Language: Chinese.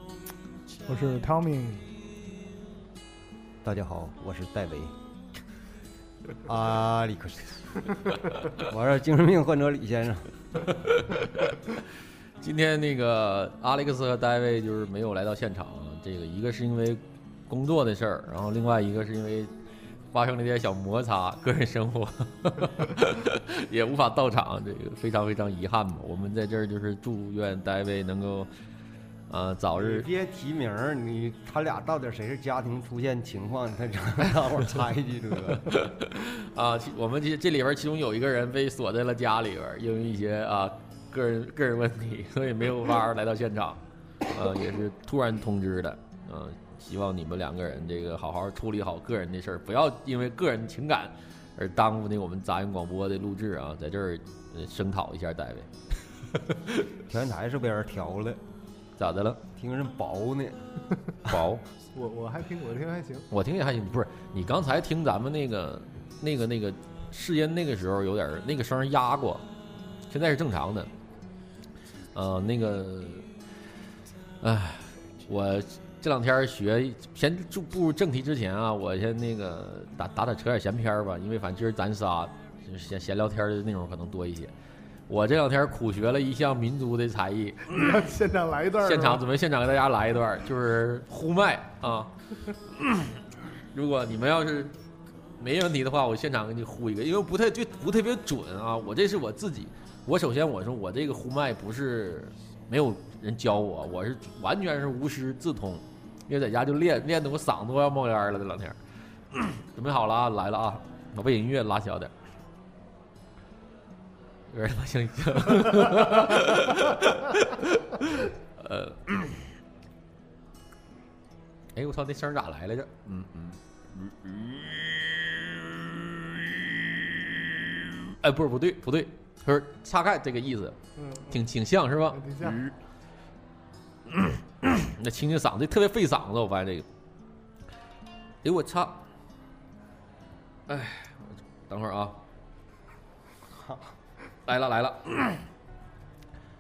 我是 Tommy，大家好，我是戴维。阿里克斯， 我是精神病患者李 先生。今天那个阿雷克斯和戴维就是没有来到现场，这个一个是因为工作的事儿，然后另外一个是因为发生了一点小摩擦，个人生活 也无法到场，这个非常非常遗憾吧。我们在这儿就是祝愿戴维能够啊、呃早你日别提名儿，你他俩到底谁是家庭出现情况？他 让我猜一句得。啊，其我们这这里边儿其中有一个人被锁在了家里边儿，因为一些啊个人个人问题，所以没有法儿来到现场，呃，也是突然通知的，嗯、希望你们两个人这个好好处理好个人的事儿，不要因为个人情感而耽误那我们杂音广播的录制啊，在这儿呃声讨一下戴维，调音台是被人调了，咋的了？听着薄呢。薄，我我还听我听还行， 我听也还行，不是你刚才听咱们那个那个那个试音那个时候有点儿那个声儿压过，现在是正常的。呃，那个，哎，我这两天学先就步入正题之前啊，我先那个打打打扯点闲篇儿吧，因为反正今儿咱仨就是闲闲聊天儿的内容可能多一些。我这两天苦学了一项民族的才艺，让现场来一段儿是现吧，场准备现场给大家来一段儿，就是呼麦啊。如果你们要是没问题的话，我现场给你呼一个，因为不太对，不特别准啊。我这是我自己，我首先我说我这个呼麦不是没有人教我，我是完全是无师自通，因为在家就练练的我嗓子都要冒烟了。这两天儿 准备好了啊，来了啊，我把音乐拉小点儿。有点他妈像呃，哎，我操，那声儿咋来来着？嗯嗯嗯。哎，不是，不对，不对，不是大概这个意思，嗯，挺挺像是吧？挺像，那清清嗓子，特别费嗓子，我发现这个。哎呦我操！哎，我等会儿啊。 来了来了。